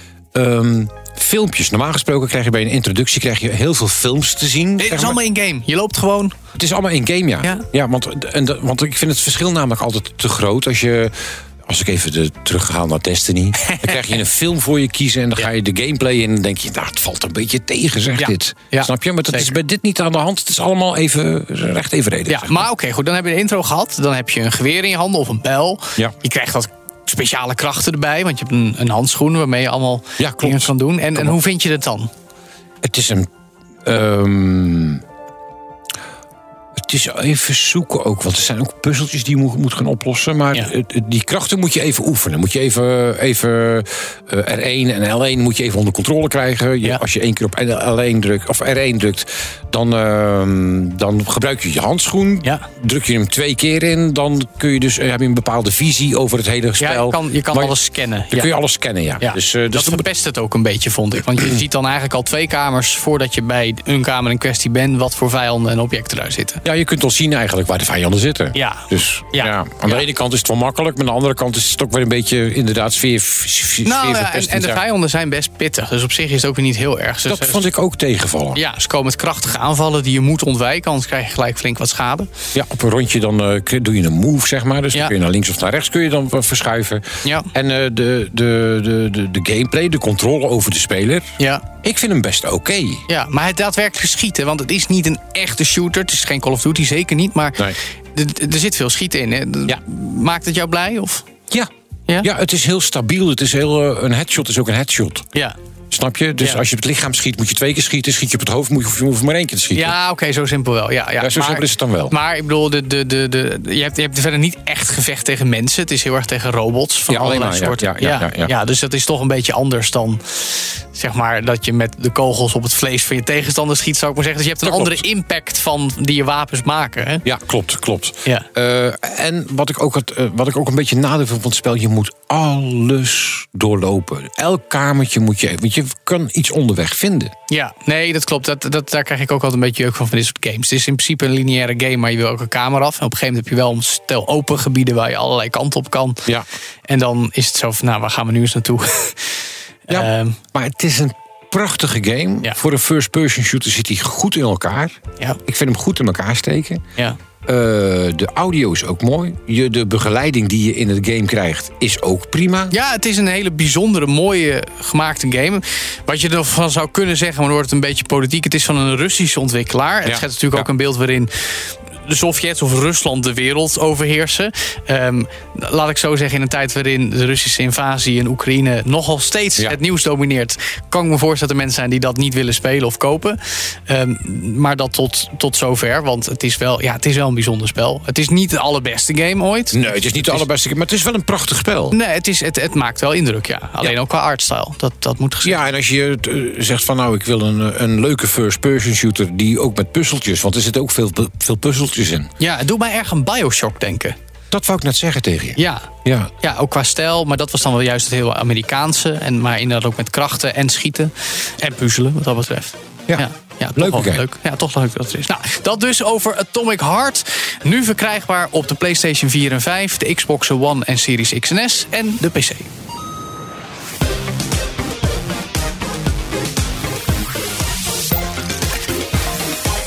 ehm, filmpjes. Normaal gesproken krijg je bij een introductie krijg je heel veel films te zien. Nee, het is allemaal in game. Je loopt gewoon. Het is allemaal in game, ja. Ja. ja want, en, dat- want ik vind het verschil namelijk altijd te groot. Als je... Als ik even de, terugga naar Destiny. dan krijg je een film voor je kiezen. En dan ga je de gameplay in. En dan denk je, nou, het valt een beetje tegen, zeg Ja. dit. Ja, Snap je? Maar dat is bij dit niet aan de hand. Het is allemaal even recht evenredig. Ja, zeg maar oké, goed. Dan heb je de intro gehad. Dan heb je een geweer in je handen of een bijl. Ja. Je krijgt wat speciale krachten erbij. Want je hebt een, een handschoen waarmee je allemaal Ja, dingen kan doen. En, en hoe vind je het dan? Het is een. ehm, het is even zoeken ook, want er zijn ook puzzeltjes die je moet, moet gaan oplossen. Maar Ja. die krachten moet je even oefenen. Moet je even, even eh, R1 en L1 moet je even onder controle krijgen. Je- Ja. Als je één keer op L1 drukt, of R1 drukt, dan, ehm, dan gebruik je je handschoen. Ja. Druk je hem twee keer in, dan kun je dus, eh, heb je een bepaalde visie over het hele spel. Ja, je kan, je kan Maar alles scannen. Dan kun je alles scannen, ja. Dus, eh, dus dat verpest het ook een beetje, vond ik. Want je ziet dan eigenlijk al twee kamers voordat je bij een kamer in kwestie bent, wat voor vijanden en objecten daar zitten. Ja, je kunt al zien eigenlijk waar de vijanden zitten. Ja. Dus Ja. ja. aan de Ja. ene kant is het wel makkelijk, maar aan de andere kant is het ook weer een beetje inderdaad sfeer. sfeer Nou ja, en, en de ja. vijanden zijn best pittig. Dus op zich is het ook weer niet heel erg. Dus Dat vond ik ook tegenvallen. Ja. Ja, ze komen met krachtige aanvallen die je moet ontwijken, anders krijg je gelijk flink wat schade. op een rondje dan eh, doe je een move, zeg maar. Dus Ja. dan kun je naar links of naar rechts kun je dan eh, verschuiven. Ja. En eh, de, de, de, de, de gameplay, de controle over de speler, Ja, ik vind hem best oké. Ja, maar het daadwerkelijk schieten, want het is niet een echte shooter. Het is geen Call of Duty, zeker niet. Maar Nee. er zit veel schieten in. Hè. Ja. Maakt het jou blij? Of? Ja. Ja? Ja, het is heel stabiel. Het is heel, eh, een headshot is ook een headshot. Ja. Snap je? Dus Ja. als je op het lichaam schiet, moet je twee keer schieten. Schiet je op het hoofd, moet je, hoeft maar één keer te schieten. Ja, oké, zo simpel wel. Ja, ja. Ja, zo simpel is het dan wel. Maar ik bedoel, de, de, de, de, je, hebt, je hebt verder niet echt gevecht tegen mensen. Het is heel erg tegen robots van Ja, allerlei maar, soorten. ja, ja, ja, ja. dus dat is toch een beetje anders dan zeg maar dat je met de kogels op het vlees van je tegenstander schiet, zou ik maar zeggen. Dus je hebt een Dat andere klopt. impact van die je wapens maken. Hè? Ja, klopt, klopt. Ja. Eh, en wat ik, ook eh, wat ik ook een beetje nadeel van het spel... je moet alles doorlopen. Elk kamertje moet je... Want je kan iets onderweg vinden. Ja, nee, dat klopt. Dat, dat, daar krijg ik ook altijd een beetje jeuk van van dit soort games. Het is in principe een lineaire game, maar je wil ook een kamer af. En op een gegeven moment heb je wel een stel open gebieden... waar je allerlei kanten op kan. Ja. En dan is het zo van, nou, waar gaan we nu eens naartoe? Ja, Ehm, maar het is een prachtige game. Ja. Voor een first-person shooter zit hij goed in elkaar. ja, Ik vind hem goed in elkaar steken. ja. Eh, de audio is ook mooi. Je, de begeleiding die je in het game krijgt is ook prima. Ja, het is een hele bijzondere, mooie gemaakte game. Wat je ervan zou kunnen zeggen, maar dan wordt het een beetje politiek. Het is van een Russische ontwikkelaar. Het schetst natuurlijk ook een beeld waarin de Sovjets of Rusland de wereld overheersen. Ehm, laat ik zo zeggen, in een tijd waarin de Russische invasie in Oekraïne nogal steeds Ja. het nieuws domineert, kan ik me voorstellen dat er mensen zijn die dat niet willen spelen of kopen. Ehm, maar dat tot, tot zover, want het is, wel, ja, het is wel een bijzonder spel. Het is niet de allerbeste game ooit. Nee, het is niet de allerbeste, maar het is wel een prachtig spel. Nee, het, is, het, het maakt wel indruk, ja. Alleen Ja. ook qua artstyle. Dat, dat moet gezegd Ja, en als je eh, zegt van nou, ik wil een, een leuke first-person shooter... die ook met puzzeltjes, want er zitten ook veel, veel in. Ja, het doet mij erg aan Bioshock denken. Dat wou ik net zeggen tegen je. Ja. Ja. Ja, ook qua stijl. Maar dat was dan wel juist het heel Amerikaanse. En, maar inderdaad ook met krachten en schieten. En puzzelen, wat dat betreft. Ja. ja, ja, toch leuk. Ja, toch leuk dat het is. Nou, dat dus over Atomic Heart. Nu verkrijgbaar op de PlayStation 4 en 5, de Xbox One en Series X en S en de PC.